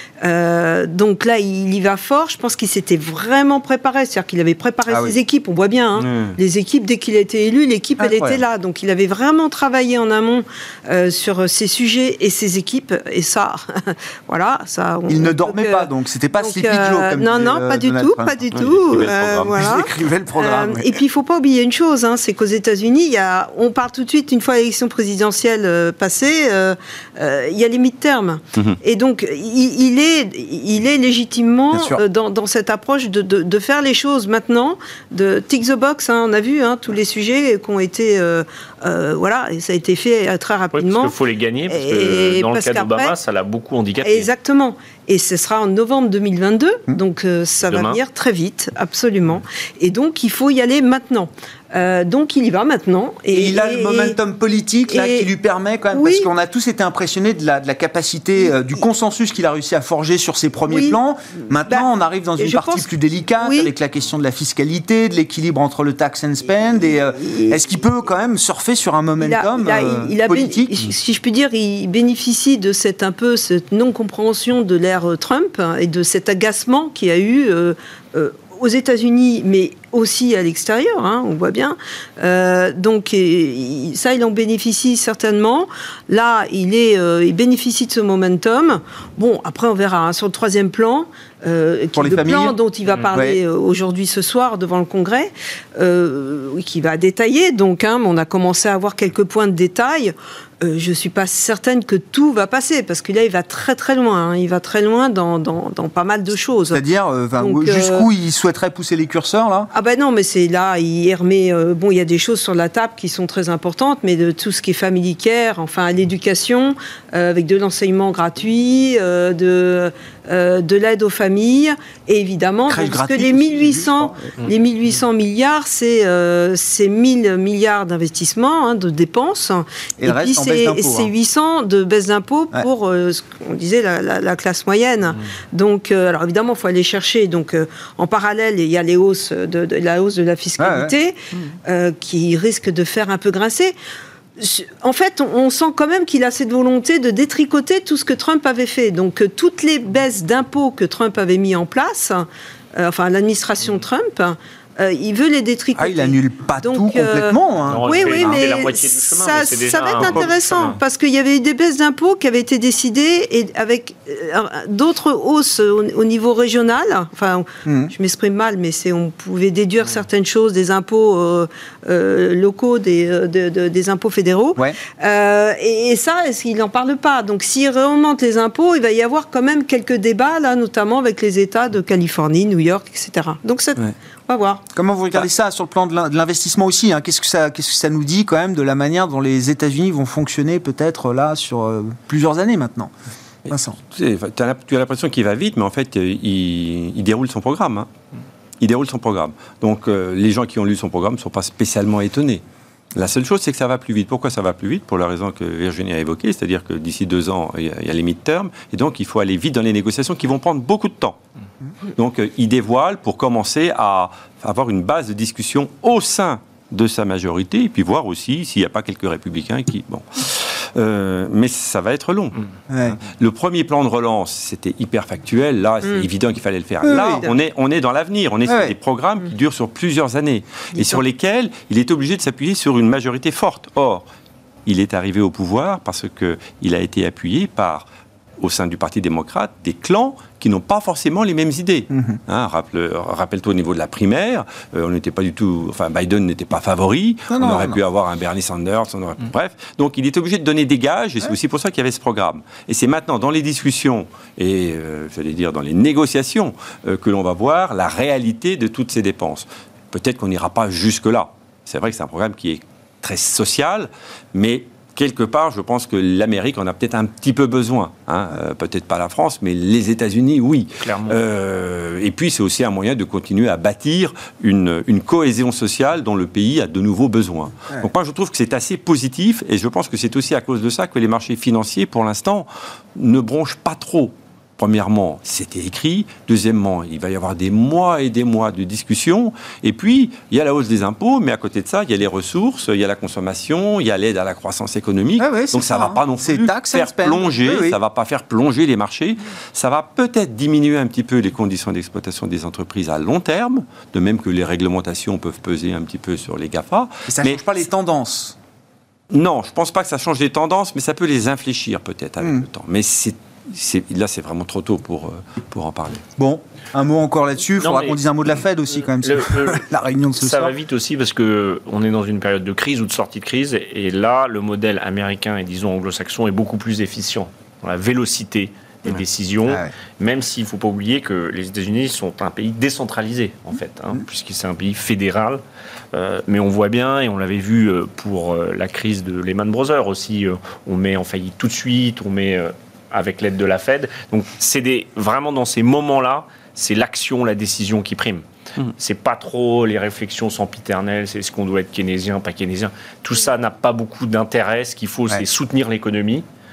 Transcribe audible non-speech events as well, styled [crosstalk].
Euh, donc là, il y va fort. Je pense qu'il s'était vraiment préparé. C'est-à-dire qu'il avait préparé ah ses équipes. On voit bien, hein. les équipes, dès qu'il a été élu, l'équipe, elle était là. Donc il avait vraiment travaillé en amont euh, sur ces sujets et ses équipes. Et ça, [laughs] voilà. ça. il ne dormait pas, donc c'était pas Sleepy euh, non, non, pas du tout, pas du tout. [laughs] Il écrivait le programme. Et puis il faut pas oublier une chose, hein, c'est qu'aux États-Unis, a, on part tout de suite une fois l'élection présidentielle passée, il y a les midterms. Mhm. Et donc il est il est légitimement euh, dans, cette approche de, faire les choses maintenant, de tick the box. Hein, on a vu hein, tous les sujets qui ont été, euh, euh, voilà, et ça a été fait très rapidement. parce qu'il faut les gagner, parce que dans le cas d'Obama, ça l'a beaucoup handicapé. Exactement. Et ce sera en novembre 2022, hum. donc ça va venir très vite, absolument. Et donc il faut y aller maintenant. Euh, donc il y va maintenant. Et, il a le momentum politique là, qui lui permet quand même, parce qu'on a tous été impressionnés de la, de la capacité, euh, du consensus qu'il a réussi à forger sur ses premiers plans. Maintenant, bah, on arrive dans une partie plus délicate avec la question de la fiscalité, de l'équilibre entre le tax and spend. Et, euh, est-ce qu'il peut quand même surfer sur un momentum politique Si je puis dire, il bénéficie de cette un peu cette non-compréhension de l'ère Trump hein, et de cet agacement qu'il y a eu aux États-Unis, mais aussi à l'extérieur, hein, on voit bien. Euh, donc ça, il en bénéficie certainement. Là, il, est, euh, il bénéficie de ce momentum. Bon, après, on verra. Hein, sur le troisième plan, euh, Pour les le plan dont il va parler euh, aujourd'hui, ce soir, devant le Congrès, qui va détailler. Donc, hein, on a commencé à avoir quelques points de détail. Euh, je ne suis pas certaine que tout va passer, parce que là, il va très très loin. Hein. Il va très loin dans, dans, pas mal de choses. C'est-à-dire, euh, jusqu'où il souhaiterait pousser les curseurs, là? Ah ben non, mais c'est là, il remet... Euh, bon, il y a des choses sur la table qui sont très importantes, mais de tout ce qui est family care, enfin, l'éducation, avec de l'enseignement gratuit, de euh, de l'aide aux familles, et évidemment, parce que les 1800, les 1800 milliards, c'est euh, 1000 milliards d'investissements, hein, de dépenses, et, puis c'est 800 hein. de baisse d'impôts pour, euh, ce qu'on disait, la, classe moyenne. Mmh. Donc, euh, alors évidemment, il faut aller chercher. Donc, en parallèle, il y a les hausses de, la hausse de la fiscalité mmh. qui risque de faire un peu grincer en fait, on sent quand même qu'il a cette volonté de détricoter tout ce que Trump avait fait. Donc, euh, toutes les baisses d'impôts que Trump avait mis en place, euh, enfin l'administration Trump, euh, il veut les détricoter. Ah, il annule pas tout complètement. Hein. oui, oui, mais, ça, va être intéressant parce qu'il y avait eu des baisses d'impôts qui avaient été décidées et avec euh, d'autres hausses au, niveau régional. Enfin, hmm. je m'exprime mal, mais c'est on pouvait déduire certaines choses des impôts euh, locaux, des, des impôts fédéraux. Et, et, ça, il n'en parle pas? Donc, s'il remonte les impôts, il va y avoir quand même quelques débats là, notamment avec les États de Californie, New York, etc. Donc, c'est on va voir. Comment vous regardez ça sur le plan de l'investissement aussi hein? Qu'est-ce que ça, qu'est-ce que ça nous dit quand même de la manière dont les États-Unis vont fonctionner peut-être là sur euh, plusieurs années maintenant? Vincent. Tu, as, l'impression qu'il va vite, mais en fait, euh, il, déroule son programme. Hein. Il déroule son programme. Donc, euh, les gens qui ont lu son programme ne sont pas spécialement étonnés. La seule chose, c'est que ça va plus vite. Pourquoi ça va plus vite? Pour la raison que Virginie a évoquée, c'est-à-dire que d'ici deux ans, il y a, les mid-term, et donc il faut aller vite dans les négociations qui vont prendre beaucoup de temps. Donc euh, il dévoile pour commencer à avoir une base de discussion au sein de sa majorité, et puis voir aussi s'il n'y a pas quelques républicains qui... Bon. Euh, mais ça va être long. Hein. Le premier plan de relance, c'était hyper factuel. Là, c'est mm. évident qu'il fallait le faire. Là, on, est, on est dans l'avenir. On est sur des programmes qui durent sur plusieurs années et sur lesquels il est obligé de s'appuyer sur une majorité forte. Or, il est arrivé au pouvoir parce qu'il a été appuyé par au sein du Parti démocrate des clans qui n'ont pas forcément les mêmes idées. Mhm. Hein, rappelle-toi au niveau de la primaire, euh, on n'était pas du tout, enfin Biden n'était pas favori, on aurait pu avoir un Bernie Sanders, on aurait, mhm. bref. Donc il est obligé de donner des gages et c'est aussi pour ça qu'il y avait ce programme. Et c'est maintenant dans les discussions et euh, j'allais dire dans les négociations euh, que l'on va voir la réalité de toutes ces dépenses. Peut-être qu'on n'ira pas jusque là. C'est vrai que c'est un programme qui est très social, mais quelque part, je pense que l'Amérique en a peut-être un petit peu besoin. Hein. Euh, peut-être pas la France, mais les États-Unis, oui. Clairement. Euh, et puis, c'est aussi un moyen de continuer à bâtir une, une, cohésion sociale dont le pays a de nouveaux besoins. Donc, moi, je trouve que c'est assez positif, et je pense que c'est aussi à cause de ça que les marchés financiers, pour l'instant, ne bronchent pas trop Premièrement, c'était écrit. Deuxièmement, il va y avoir des mois et des mois de discussion. Et puis, il y a la hausse des impôts, mais à côté de ça, il y a les ressources, il y a la consommation, il y a l'aide à la croissance économique. Ah Donc ça ne va pas non plus faire plonger, ça va pas faire plonger les marchés. Ça va peut-être diminuer un petit peu les conditions d'exploitation des entreprises à long terme, de même que les réglementations peuvent peser un petit peu sur les GAFA. Mais ça ne change pas les tendances. Non, je ne pense pas que ça change les tendances, mais ça peut les infléchir peut-être avec hmm. le temps. Mais c'est là, c'est vraiment trop tôt pour, euh, pour en parler. Bon, un mot encore là-dessus. Il faudra qu'on dise un mot de la Fed aussi, quand même. [laughs] la réunion de ce ça va vite aussi parce qu'on est dans une période de crise ou de sortie de crise. Et là, le modèle américain et disons anglo-saxon est beaucoup plus efficient dans la vélocité des décisions, ah même s'il ne faut pas oublier que les États-Unis sont un pays décentralisé, en fait, hein, mm. puisque c'est un pays fédéral. Euh, mais on voit bien, et on l'avait vu euh, pour la crise de Lehman Brothers aussi, on met en faillite tout de suite, on met avec l'aide de la Fed. Donc c'est vraiment dans ces moments-là, c'est l'action, la décision qui prime. Hmm. C'est pas trop les réflexions sempiternelles, c'est ce qu'on doit être keynésien, pas keynésien. Tout ça n'a pas beaucoup d'intérêt. Ce qu'il faut, c'est soutenir l'économie